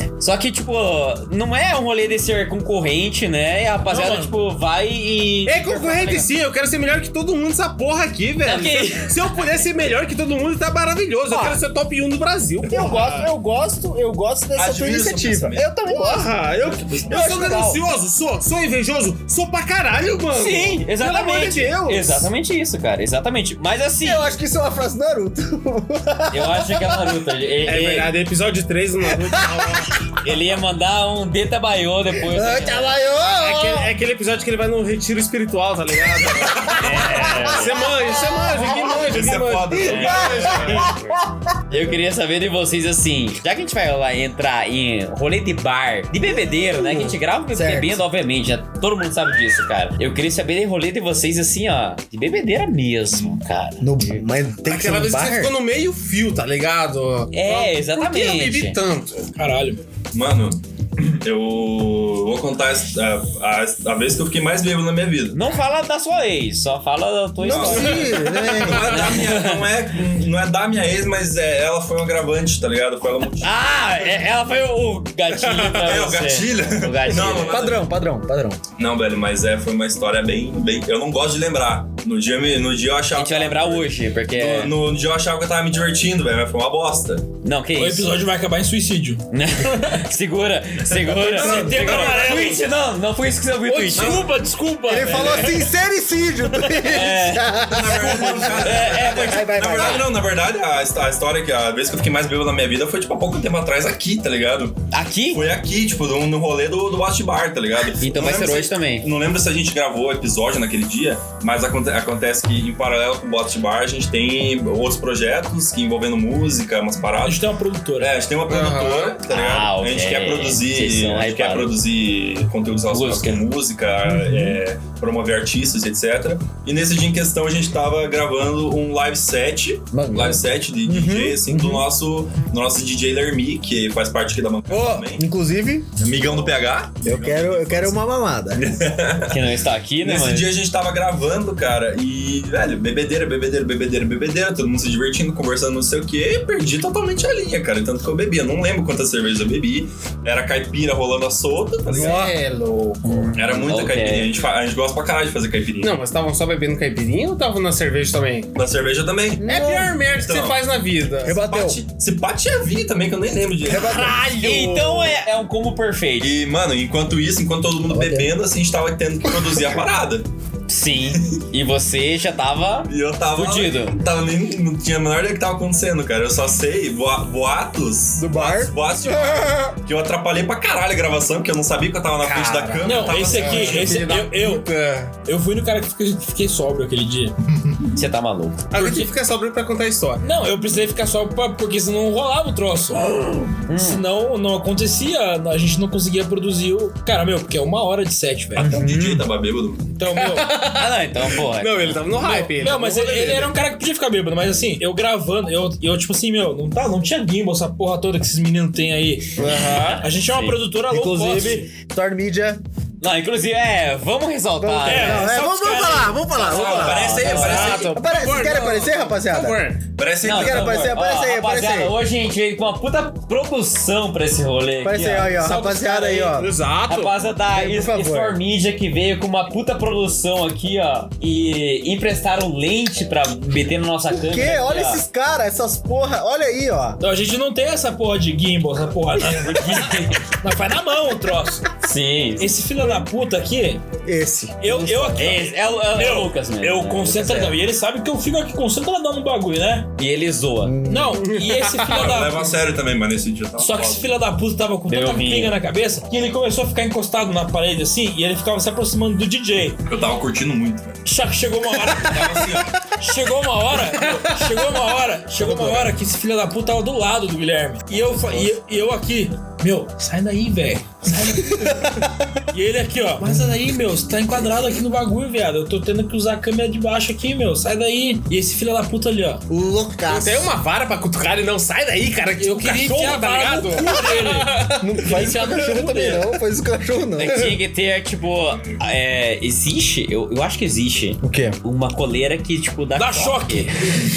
Só que, tipo, não é um rolê de ser concorrente, né? E a rapaziada, Não, tipo, vai e. É concorrente sim, eu quero ser melhor que todo mundo nessa porra aqui, velho. Ok. Se, se eu puder ser melhor que todo mundo, tá maravilhoso. Eu Ó. quero ser top 1 do Brasil. Eu gosto, eu gosto, eu gosto dessa tua Admiro seu iniciativa. pensamento. Eu também gosto. Porra, eu, eu acho sou legal. ganancioso, sou, sou invejoso, sou pra caralho, mano. Sim, exatamente. Pelo amor de Deus. Exatamente isso, cara. Exatamente. Mas assim, Eu acho que isso é uma frase do Naruto. eu acho que a Naruto. Ele, É verdade, episódio É 3 do Naruto. ele ia mandar um Detabaiô depois. né? Ai, É Trabalhou! aquele, é aquele episódio que ele vai no retiro espiritual, tá ligado? Você manja, você manja, que manja, Isso que é manja. foda. velho. Eu queria saber de vocês assim, já que a gente vai lá entrar em rolê de bar, de bebedeiro, né? Que a gente grava be- Certo. bebendo, obviamente, né? Todo mundo sabe disso, cara. Eu queria saber de rolê de vocês assim, ó, de bebedeira mesmo, cara. No, mas tem que ser um Aquela no vez que bar? você ficou no meio fio, tá ligado? É, Por que eu exatamente. bebi tanto? Caralho. Mano, eu vou contar a, a- a vez que eu fiquei mais bêbado na minha vida. Não fala da sua ex, só fala da tua Não, história. sim, né? Não é, da minha, não, é, não é da minha ex, mas é, ela foi um agravante, tá ligado? Foi ela motivo. Ah, é- ela foi o o gatilho pra É, o você. gatilho? O gatilho. Não, não é Padrão, padrão, padrão. Não, velho, mas é, foi uma história bem, bem. Eu não gosto de lembrar. No dia, me- no dia eu A achava. gente vai lembrar hoje, porque... é- No, no dia eu achava que eu tava me divertindo, velho, mas foi uma bosta. Não, que O isso. episódio vai acabar em suicídio. segura, segura. Setembro segura. amarelo. Twitch, não, não foi isso que você ouviu, Twitch. desculpa. é. Ele falou assim, sincericídio. Na verdade, não, cara. É, é, foi Vai, vai, Na vai. verdade, não, na verdade, a, histó- a história é que a vez que eu fiquei mais bêbado na minha vida foi, tipo, há pouco tempo atrás aqui, tá ligado? aqui? Foi aqui, tipo, no, no rolê do, do Watch Bar, tá ligado? Então Não vai lembro ser se- hoje também. Não lembro se a gente gravou episódio naquele dia, mas aconte- acontece que em paralelo com o Watch Bar a gente tem outros projetos que envolvendo música, umas A paradas. gente tem uma produtora. É, a gente tem uma produtora, tá ligado? Ah, A gente ok. quer Vocês produzir, são a gente quer hypados. produzir conteúdos relacionados Música. com música, é, promover artistas, etc. E nesse dia em questão a gente tava gravando um live set, Mano. live set de DJ, assim, do nosso, do nosso DJ Lermi, que faz parte aqui da bancada também. Inclusive, Amigão do PH. eu quero, eu quero uma mamada. Que não está aqui, né, Nesse mano? dia a gente tava gravando, cara, cara. E, velho, bebedeira, bebedeira, bebedeira, bebedeira, todo mundo se divertindo, conversando, não sei o quê. E perdi totalmente a linha, cara. Tanto que eu bebia. Não lembro quantas cervejas eu bebi. Era caipira rolando a solta, tá ligado? É louco. Era muita Ok. caipirinha. A gente, fa- a gente gosta pra caralho de fazer caipirinha. Não, mas estavam só bebendo caipirinha ou estavam na cerveja também? Na cerveja também. É a pior merda que Então. você faz na vida. Rebateu. Bate, se bate é vinho também, que eu nem lembro de. Caralho! Então é, é um combo perfeito. E, mano, enquanto isso, enquanto todo Tá mundo bebendo, assim, a gente tava tendo que produzir a parada. Sim. E você já tava. E eu tava. Fudido. Tava nem. Não tinha a menor ideia do que tava acontecendo, cara. Eu só sei boa- boatos. Do bar. Boatos, boatos de bar. Tipo assim, que eu atrapalhei pra caralho a gravação, porque eu não sabia que eu tava na frente da Cara. câmera. Não, tava esse assim, aqui, ó, esse, Filho da eu, eu, puta. eu fui no cara que fiquei, fiquei sóbrio aquele dia. Você tá maluco. Alguém tem que ficar sóbrio pra contar a história. Não, eu precisei ficar sóbrio pra, porque senão rolava o troço. Senão não acontecia, a gente não conseguia produzir o. Cara, meu, porque é uma hora de set, velho. Até o DJ tava bêbado. Então, meu. Ah, não, então, porra. Não, ele tava no hype. ele Não, tava mas no ele, rolê ele dele. era um cara que podia ficar bêbado, mas assim, eu gravando, eu, eu tipo assim, meu, não, tá, não tinha gimbal essa porra toda que esses meninos têm aí. A gente é uma Sim. produtora low cost. Inclusive, Thor Media. Não, inclusive, é, vamos ressaltar. É, né? Não, é, só vamos, os vamos caras falar, vamos falar, vamos falar. Parece aí, parece aí. Exato. Apare- Vocês Por querem não, aparecer, rapaziada? Por favor. Parece Não, aí. quero então, aparecer, amor. aparece Ó, aí, aparece rapaziada, aí. Hoje a gente veio com uma puta produção pra esse rolê. Aparece aqui, aí, ó. aí, ó. Salve Rapaziada aí, ó. Exato. Rapaziada da Vem, por favor. Store Media que veio com uma puta produção aqui, ó. E emprestaram lente pra meter na nossa câmera. Que? aqui, Olha ó. esses caras, essas porra. Olha aí, ó. Então a gente não tem essa porra de gimbal, essa porra. Né? Mas faz na mão o troço. Sim. Esse filho da puta aqui, Esse. eu, eu aqui. ó, Esse é, o- é o Meu, Lucas mesmo. Eu né? é. concentradão. E ele sabe que eu fico aqui concentradão no bagulho, né? E ele zoa. Hum. Não, e esse filho Cara, da leva a sério também, mano, esse dia tava Só que esse foda. filho da puta tava com Deu tanta vinho. pinga na cabeça que ele começou a ficar encostado na parede assim e ele ficava se aproximando do DJ. Eu tava curtindo muito, velho. Só que chegou uma hora. Tava assim, ó. Chegou uma hora, chegou uma hora, chegou uma hora que esse filho da puta tava do lado do Guilherme. E eu, fa- e eu, e eu aqui, meu, sai daí, velho. Sai daí. E ele aqui, ó, mas sai daí, meu, você tá enquadrado aqui no bagulho, viado. Eu tô tendo que usar a câmera de baixo aqui, meu, sai daí. E esse filho da puta ali, ó. Loucaço. Tem um uma vara pra cutucar ele, não sai daí, cara. Que Eu queria cachorro, enfiar a vara no cu dele. Não faz isso enfiar com no o cachorro cu também, dele. não. Faz isso com o cachorro, não. Tinha que ter, tipo. é, existe? Eu, eu acho que existe. O quê? Uma coleira que, tipo, dá, Dá choque.